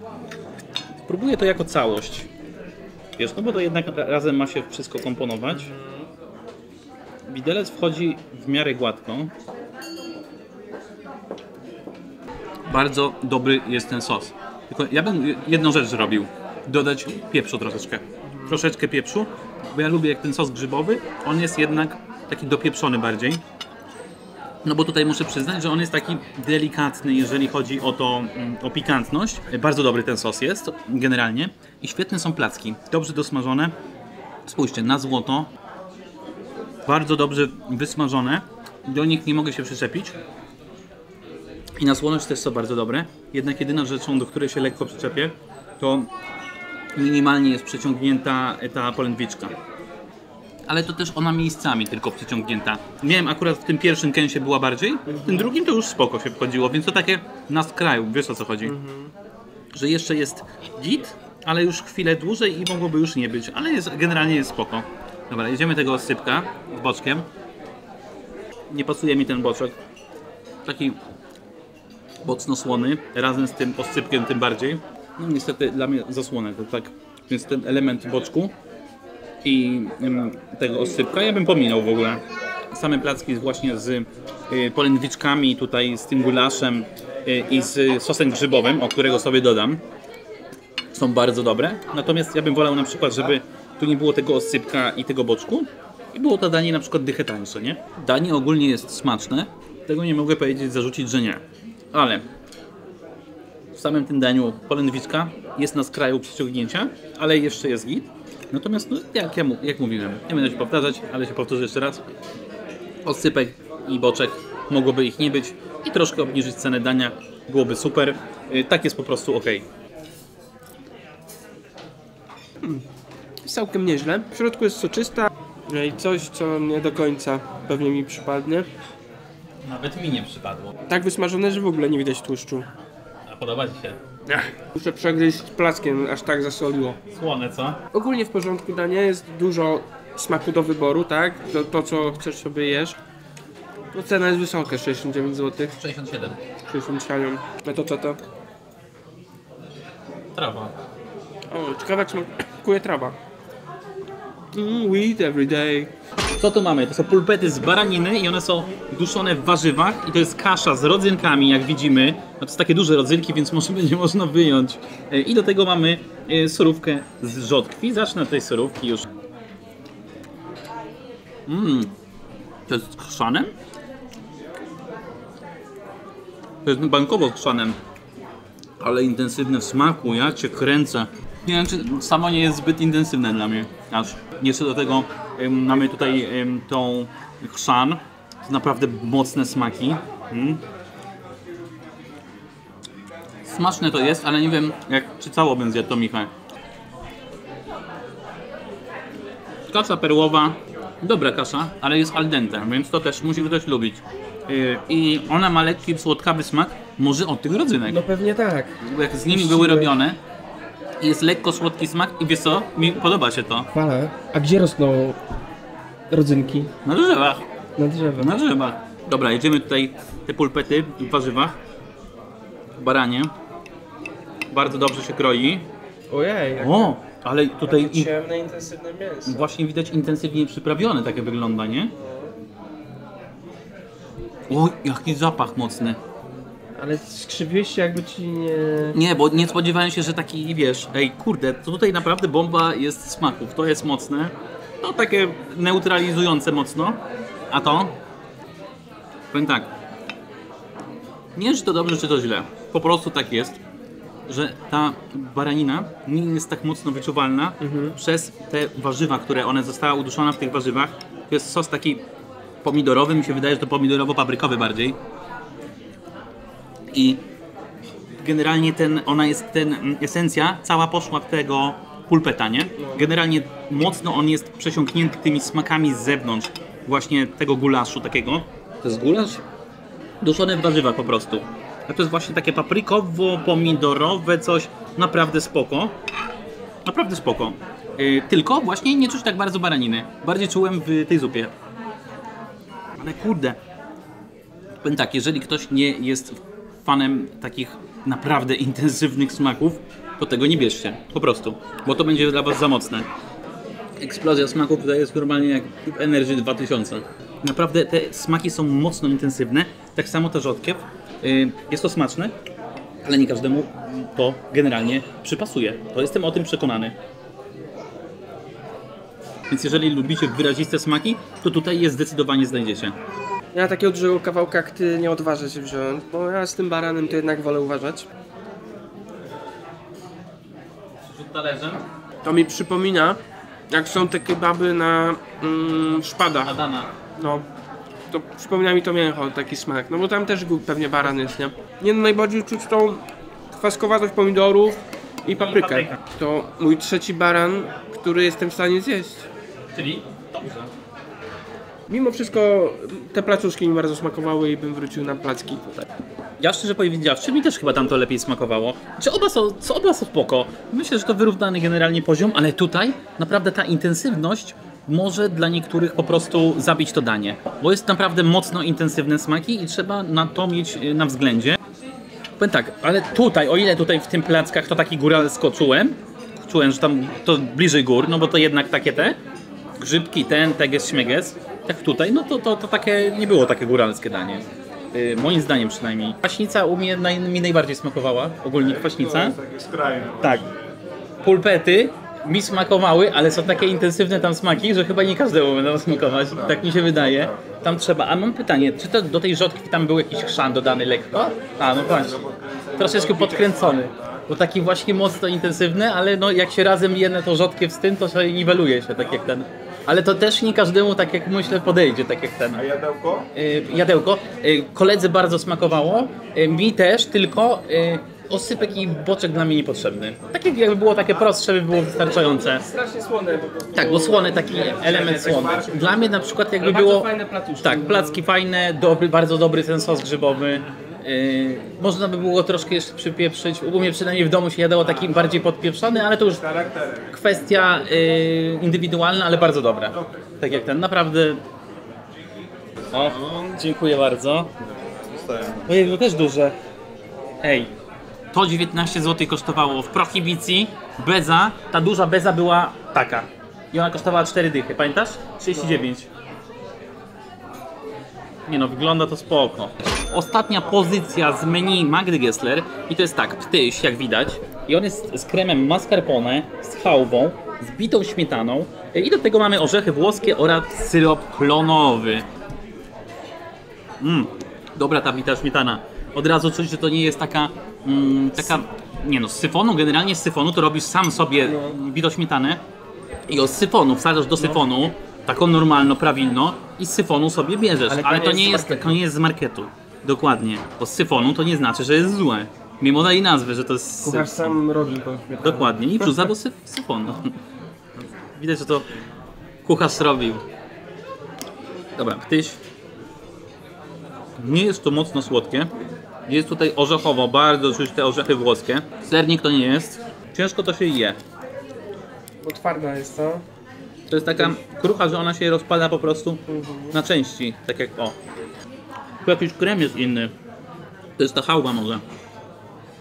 Spróbuję to jako całość. Wiesz, no bo to jednak ra- razem ma się wszystko komponować. Widelec wchodzi w miarę gładko. Bardzo dobry jest ten sos. Tylko ja bym jedną rzecz zrobił. Dodać pieprzu troszeczkę. Troszeczkę pieprzu, bo ja lubię jak ten sos grzybowy, on jest jednak taki dopieprzony bardziej. No bo tutaj muszę przyznać, że on jest taki delikatny, jeżeli chodzi o to, mm, o pikantność. Bardzo dobry ten sos jest, generalnie. I świetne są placki, dobrze dosmażone. Spójrzcie, na złoto. Bardzo dobrze wysmażone. Do nich nie mogę się przyczepić. I na słoność też są bardzo dobre. Jednak jedyna rzeczą, do której się lekko przyczepię, to minimalnie jest przeciągnięta ta polędwiczka ale to też ona miejscami tylko przyciągnięta. Nie wiem, akurat w tym pierwszym kęsie była bardziej, w tym drugim to już spoko się wchodziło, więc to takie na skraju, wiesz o co chodzi. Że jeszcze jest git, ale już chwilę dłużej i mogłoby już nie być, ale jest, generalnie jest spoko. Dobra, jedziemy tego osypka z boczkiem. Nie pasuje mi ten boczek. Taki mocno słony, razem z tym oscypkiem tym bardziej. No niestety dla mnie zasłonę, to tak, więc ten element boczku i tego oscypka ja bym pominął w ogóle. Same placki właśnie z y, polędwiczkami, tutaj z tym gulaszem y, i z sosem grzybowym, o którego sobie dodam, są bardzo dobre. Natomiast ja bym wolał na przykład, żeby tu nie było tego oscypka i tego boczku i było to danie na przykład dychę tańsze, nie? Danie ogólnie jest smaczne, tego nie mogę powiedzieć, zarzucić, że nie. Ale w samym tym daniu polędwiczka jest na skraju przyciągnięcia, ale jeszcze jest git. Natomiast, no, jak, ja, jak mówiłem, nie będę się powtarzać, ale się powtórzę jeszcze raz. Oscypek i boczek mogłoby ich nie być i troszkę obniżyć cenę dania byłoby super. Y, Tak jest po prostu ok. Jest całkiem nieźle. W środku jest soczysta i coś, co nie do końca pewnie mi przypadnie. Nawet mi nie przypadło. Tak wysmażone, że w ogóle nie widać tłuszczu. A podoba Ci się? Muszę przegryźć plackiem, aż tak zasoliło. Słone, co? Ogólnie w porządku danie, jest dużo smaku do wyboru, tak? To, to co chcesz sobie jesz. No cena jest wysoka, 69 zł. 67. 67. No to co to? Trawa. O, ciekawe jak smakuje trawa. Mm, every day. Co tu mamy? To są pulpety z baraniny i one są duszone w warzywach i to jest kasza z rodzynkami, jak widzimy. No to są takie duże rodzynki, więc może będzie można wyjąć. E, I do tego mamy e, surówkę z rzodkwi. Zacznę od tej surówki już. Mmm, to jest z chrzanem? To jest bankowo z chrzanem, ale intensywne w smaku, ja cię kręcę. Nie wiem, czy samo nie jest zbyt intensywne dla mnie, aż. Jeszcze do tego mamy tutaj tą chrzan, to naprawdę mocne smaki. Mm. Smaczne to jest, ale nie wiem, jak, czy cało bym zjadł to Michał. Kasza perłowa, dobra kasza, ale jest al dente, więc to też musi ktoś lubić. Yy, I ona ma lekki, słodkawy smak, może od tych rodzynek. No pewnie tak. Jak z nimi były robione, jest lekko słodki smak i wiesz co, mi podoba się to. Chwale. A gdzie rosną rodzynki? Na drzewach, Na drzewach. na drzewach. Dobra, jedziemy tutaj te pulpety w warzywach. Baranie. Bardzo dobrze się kroi. Ojej, jak O, ale tutaj i ciemne, intensywne mięso. właśnie widać intensywnie przyprawione, takie wygląda, nie? O, jaki zapach mocny. Ale skrzywiłeś się jakby ci nie... Nie, bo nie spodziewałem się, że taki, wiesz, ej, kurde, to tutaj naprawdę bomba jest smaków, to jest mocne, to takie neutralizujące mocno, a to, powiem tak, nie czy to dobrze, czy to źle, po prostu tak jest, że ta baranina nie jest tak mocno wyczuwalna przez te warzywa, które one zostały uduszone w tych warzywach, to jest sos taki pomidorowy, mi się wydaje, że to pomidorowo-paprykowy bardziej i generalnie ten, ona jest, ten mm, esencja cała poszła w tego pulpeta, nie? Generalnie mocno on jest przesiąknięty tymi smakami z zewnątrz, właśnie tego gulaszu takiego. To jest gulasz? Duszone w warzywach po prostu. A to jest właśnie takie paprykowo-pomidorowe coś, naprawdę spoko. Naprawdę spoko. Yy, tylko właśnie nie czuć tak bardzo baraniny. Bardziej czułem w tej zupie. Ale kurde, Powiem tak, jeżeli ktoś nie jest fanem takich naprawdę intensywnych smaków, to tego nie bierzcie. Po prostu. Bo to będzie dla Was za mocne. Eksplozja smaków tutaj jest normalnie jak w Energy 2000. Naprawdę te smaki są mocno intensywne. Tak samo ta rzodkiew. Yy, Jest to smaczne, ale nie każdemu to generalnie przypasuje. To jestem o tym przekonany. Więc jeżeli lubicie wyraziste smaki, to tutaj je zdecydowanie znajdziecie. Ja takiego dużego kawałka jak ty nie odważę się wziąć, bo ja z tym baranem to jednak wolę uważać. Rzut talerzem. To mi przypomina, jak są te kebaby na mm, szpadach. Adana. No, to przypomina mi to mięcho, taki smak. No bo tam też pewnie baran jest, nie? Nie no, najbardziej czuć tą kwaskowatość pomidorów i paprykę. To mój trzeci baran, który jestem w stanie zjeść. Czyli dobrze. Mimo wszystko te placuszki mi bardzo smakowały i bym wrócił na placki. Ja szczerze powiedziawszy, mi też chyba tam to lepiej smakowało. Czy oba są, co oba są spoko. Myślę, że to wyrównany generalnie poziom, ale tutaj naprawdę ta intensywność może dla niektórych po prostu zabić to danie. Bo jest naprawdę mocno intensywne smaki i trzeba na to mieć y, na względzie. Powiem tak, ale tutaj, o ile tutaj w tym plackach to taki góralsko czułem, czułem, że tam to bliżej gór, no bo to jednak takie te, grzybki, ten, teges, śmeges, tak tutaj, no to, to, to takie, nie było takie góralskie danie. Y, moim zdaniem przynajmniej. Kwaśnica u mnie naj, mi najbardziej smakowała, ogólnie kwaśnica. Tak. Pulpety mi smakowały, ale są takie intensywne tam smaki, że chyba nie każdemu będą smakować. Tak mi się wydaje. Tam trzeba. A mam pytanie, czy to do tej rzodkwi tam był jakiś chrzan dodany lekko? A, no właśnie. Troszeczkę podkręcony. Bo taki właśnie mocno intensywny, ale no jak się razem jedne to rzodkiew z tym, to się niweluje się, tak jak ten. Ale to też nie każdemu, tak jak myślę, podejdzie, tak jak ten. A jadełko? Y, jadełko. Y, Koledzy bardzo smakowało. Y, Mi też, tylko y, osypek i boczek dla mnie niepotrzebny. Tak jak jakby było takie prostsze, by było wystarczające. Strasznie słone po prostu. Tak, bo słony taki element słony. Dla mnie na przykład jakby było... fajne placuszki. Tak, placki fajne, dobry, bardzo dobry ten sos grzybowy. Yy, można by było troszkę jeszcze przypieprzyć. U mnie przynajmniej w domu się jadało taki bardziej podpieprzony, ale to już kwestia yy, indywidualna, ale bardzo dobra. Tak jak ten, naprawdę. O, dziękuję bardzo. Ojej, to też duże. Ej, to 19 zł kosztowało w prohibicji. Beza, ta duża beza była taka. i ona kosztowała 4 dychy, pamiętasz? 39. Nie no, wygląda to spoko. Ostatnia pozycja z menu Magdy Gessler i to jest tak, ptyś, jak widać. I on jest z kremem mascarpone, z chałwą, z bitą śmietaną i do tego mamy orzechy włoskie oraz syrop klonowy. Mmm, dobra ta bita śmietana. Od razu czuć, że to nie jest taka, mm, taka, nie no, z syfonu, generalnie z syfonu to robisz sam sobie bitą śmietanę i od syfonu wsadzasz do syfonu, taką normalną, prawilną i z syfonu sobie bierzesz, ale, Ale to to nie jest z jest, marketu. to nie jest z marketu. Dokładnie, bo z syfonu to nie znaczy, że jest złe. Mimo tej nazwy, że to jest Kucharz syfon. sam robi śmietanę. Dokładnie, i wrzuca do sy syfonu. Widać, że to kucharz zrobił. Dobra, ptyś. Nie jest to mocno słodkie. Jest tutaj orzechowo, bardzo czuć te orzechy włoskie. Sernik to nie jest. Ciężko to się je. Bo twarda jest, co? To jest taka krucha, że ona się rozpada po prostu na części. Tak jak o. Tu jakiś krem jest inny. To jest ta chałwa może.